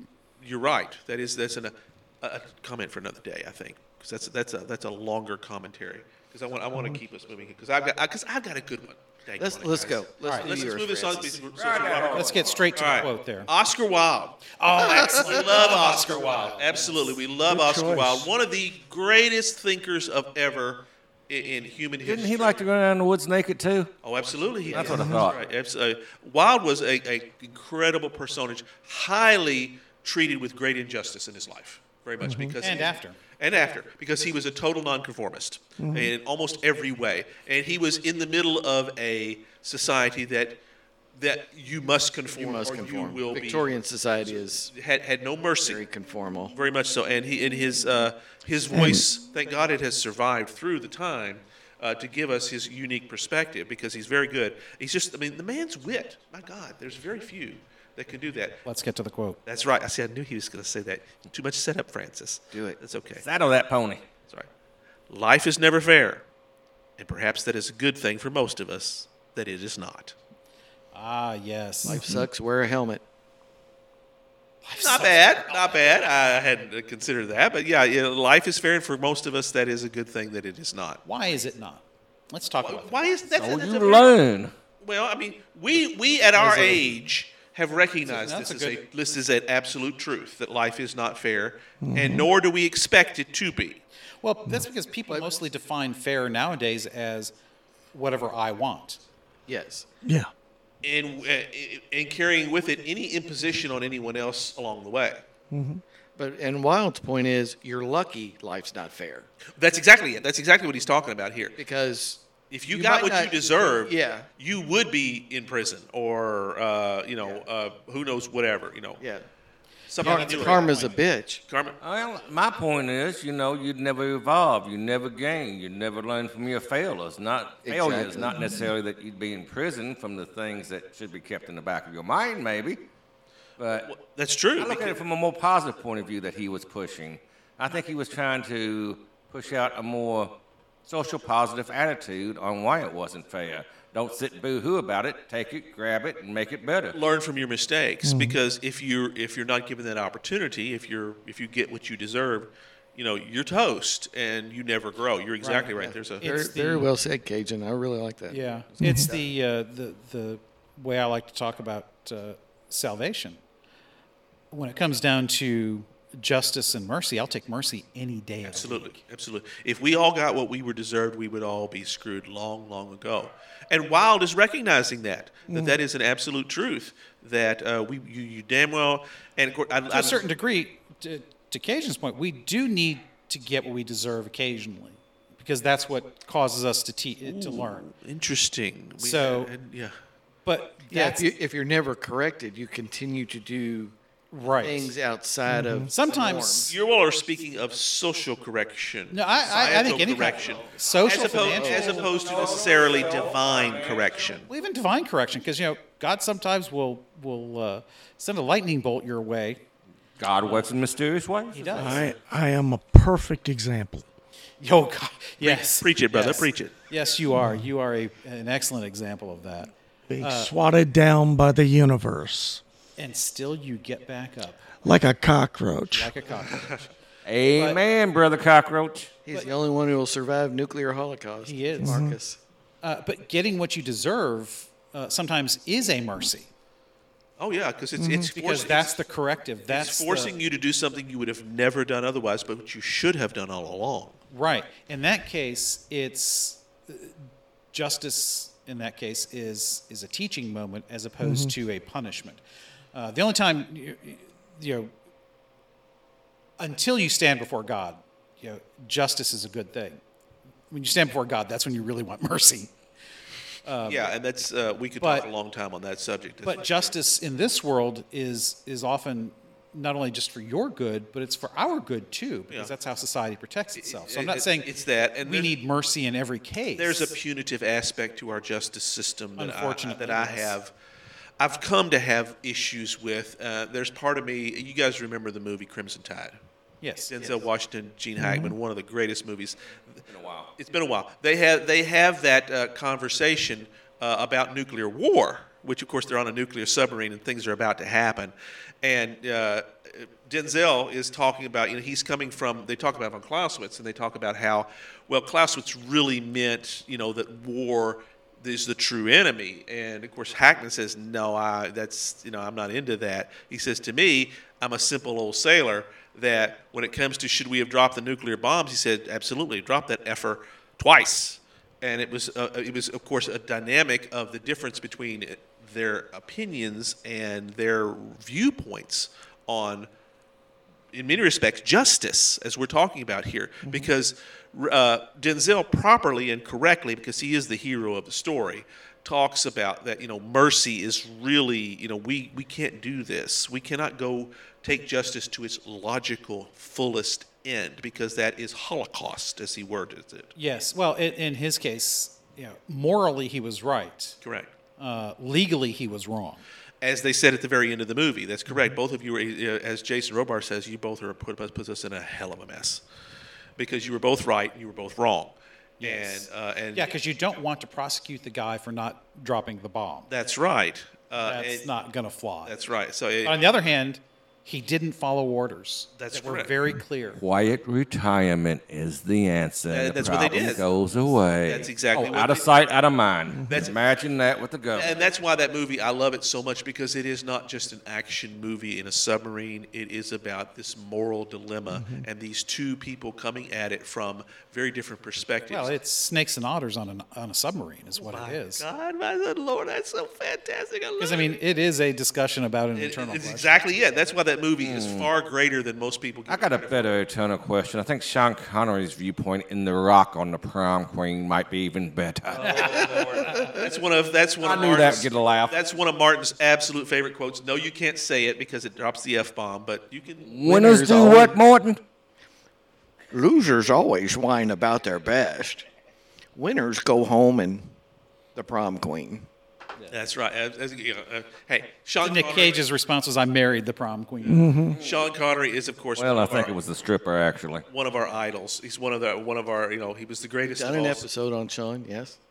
you're right. That is, that's an, a, a comment for another day, I think, because that's that's a that's a longer commentary. Because I want I want to keep us moving because I've got because I've got a good one. Dang Let's on it, let's guys. go. Let's, do Let's, yours, let's move this on. Francis. So- so- so- Let's get straight to All the right. quote there. Oscar Wilde. Oh, We excellent. love Oscar Wilde. Absolutely. We love Good Oscar choice. Wilde. One of the greatest thinkers of ever i- in human history. Didn't he like to go down in the woods naked too? Oh, absolutely. He That's did. what I thought. right. Abs- uh, Wilde was a, a incredible personage, highly treated with great injustice in his life, very much because And he- after. and after because he was a total nonconformist in almost every way, and he was in the middle of a society that that you must conform You must or conform. you will Victorian society is be had had no mercy very conformal. very much so. And he, in his uh, his voice, thank God it has survived through the time uh, to give us his unique perspective because he's very good. He's just, I mean, the man's wit. My God, there's very few that can do that. Let's get to the quote. That's right. I see. I knew he was going to say that. Too much setup, Francis. Do it. That's okay. Saddle that pony. Sorry. Life is never fair, and perhaps that is a good thing for most of us that it is not. Ah, yes. Life sucks. Wear a helmet. Not bad, not bad. I hadn't uh, considered that, but yeah, you know, life is fair, and for most of us, that is a good thing that it is not. Why is it not? Let's talk about that. Why is that? Oh, that's you a very- learn. Well, I mean, we we at our age have recognized That's this a is a good- this is an absolute truth that life is not fair, Mm-hmm. and nor do we expect it to be. Well, that's because people mostly define fair nowadays as whatever I want. Yes. Yeah. and uh, and carrying with it any imposition on anyone else along the way. But and Wild's point is you're lucky life's not fair That's exactly it. That's exactly what he's talking about here. because If you, You got might what you not- deserved, yeah. you would be in prison or uh, you know uh, who knows whatever you know. yeah, Something Car- to do with it. karma's a bitch. Karma. Well, my point is, you know, you never evolve, you never gain, you never learn from your failures. Not failures, Exactly. not necessarily that you'd be in prison from the things that should be kept in the back of your mind, maybe. But Well, that's true. I look at it from a more positive point of view that he was pushing. I think he was trying to push out a more social positive attitude on why it wasn't fair. Don't sit boo hoo about it. Take it, grab it, and make it better. learn from your mistakes Mm-hmm. because if you're if you're not given that opportunity, if you're if you get what you deserve, you know you're toast and you never grow. You're exactly right. There's a Very, It's the- very well said, Cajun. I really like that. Yeah, it's the uh, the the way I like to talk about uh, salvation. When it comes down to justice and mercy, I'll take mercy any day. of the Absolutely, week. absolutely. If we all got what we were deserved, we would all be screwed long, long ago. And Wilde is recognizing that Mm. that that is an absolute truth. That uh, we you, you damn well and of course, I, To a certain degree, to, to Cajun's point, we do need to get what we deserve occasionally, because that's what causes us to te- to learn. interesting. We- uh, So- and- yeah, But Yeah, that's if, you, if you're never corrected, you continue to do right. Mm-hmm. things outside of the Sometimes you all are speaking of social correction. No, I- I- I societal think any kind- correction, social, as opposed, financial. as opposed to necessarily divine correction. Well, even divine correction, because you know God sometimes will will uh, send a lightning bolt your way. God works in mysterious ways. He does. I I am a perfect example. Yo, God. yes. Preach it, brother. Yes. Preach it. Yes, you are. You are a, an excellent example of that. Being swatted down by the universe And still, you get back up like a cockroach. like a cockroach. Amen, brother cockroach. He's the only one who will survive nuclear holocaust. He is. Marcus. uh, but getting what you deserve uh, sometimes is a mercy Oh yeah, because it's it's Mm-hmm, because forcing- that's the corrective. That's it's forcing the, you to do something you would have never done otherwise, but which you should have done all along. right. In that case, it's uh, justice. In that case, is is a teaching moment as opposed to a punishment. Uh, the only time you, you know until you stand before God, you know, justice is a good thing. When you stand before God, that's when you really want mercy. yeah, and that's uh, we could but- talk a long time on that subject. But justice in this world is is often not only just for your good, but it's for our good too, because Yeah. that's how society protects itself. So I'm it- not it- saying it's that, and we there's- need mercy in every case. there's a punitive aspect to our justice system that I, Unfortunately, that I yes. have. I've come to have issues with. Uh, there's part of me. You guys remember the movie Crimson Tide? yes. Mm-hmm. Denzel Washington, Gene Hackman, one of the greatest movies. Been a while. It's been a while. They have they have that uh, conversation uh, about nuclear war, which of course they're on a nuclear submarine and things are about to happen. And uh, Denzel is talking about you know he's coming from they talk about von Clausewitz and they talk about how well Clausewitz really meant you know that war is the true enemy. And of course, Hackman says, "No, I that's you know I'm not into that." He says to me, "I'm a simple old sailor." That when it comes to should we have dropped the nuclear bombs, he said, "Absolutely, drop that effer twice." And it was uh, it was of course a dynamic of the difference between their opinions and their viewpoints on in many respects, justice, as we're talking about here, because uh, Denzel properly and correctly, because he is the hero of the story, talks about that, you know, mercy is really, you know, we, we can't do this. We cannot go take justice to its logical, fullest end, because that is Holocaust, as he worded it. Yes. Well, in, in his case, you know, morally he was right. Correct. Uh, legally he was wrong. As they said at the very end of the movie, that's Mm-hmm. correct. Both of you, were, uh, as Jason Robar says, you both are put us puts us in a hell of a mess because you were both right and you were both wrong. Yes. And uh, and Yeah, because you don't want to prosecute the guy for not dropping the bomb. That's right. Uh, That's it- not going to fly. That's right. So it, On the other hand, He didn't follow orders. That's that were correct. very clear. Quiet retirement is the answer. and Uh, the that's what they problem did. Goes away. That's exactly oh, what out of they- sight, out of mind. That's- Imagine that with the government. And that's why that movie, I love it so much because it is not just an action movie in a submarine. It is about this moral dilemma Mm-hmm. and these two people coming at it from very different perspectives. Well, it's snakes and otters on an, on a submarine is what it is. God, my Lord, that's so fantastic. I love Because I mean, it. it is a discussion about an It- eternal it's question. exactly it. That's why that movie is far greater than most people. I got a better eternal question. I think Sean Connery's viewpoint in The Rock on the Prom Queen might be even better. Oh. That's one of that's one. I of knew that would Martin's, get a laugh. That's one of Martin's absolute favorite quotes. No, you can't say it because it drops the f bomb, but you can. Winners Winners do always- what, Morton? Mm-hmm. Losers always whine about their best. Winners go home and the prom queen. That's right. Uh, that's- yeah, uh, hey, Sean Nick Connery, Cage's response was, "I married the prom queen." Sean Connery is of course. Well, one I of think our- it was the stripper, actually. one of our idols. He's one of the one of our. You know, he was the greatest. Done of an all. episode on Sean, yes.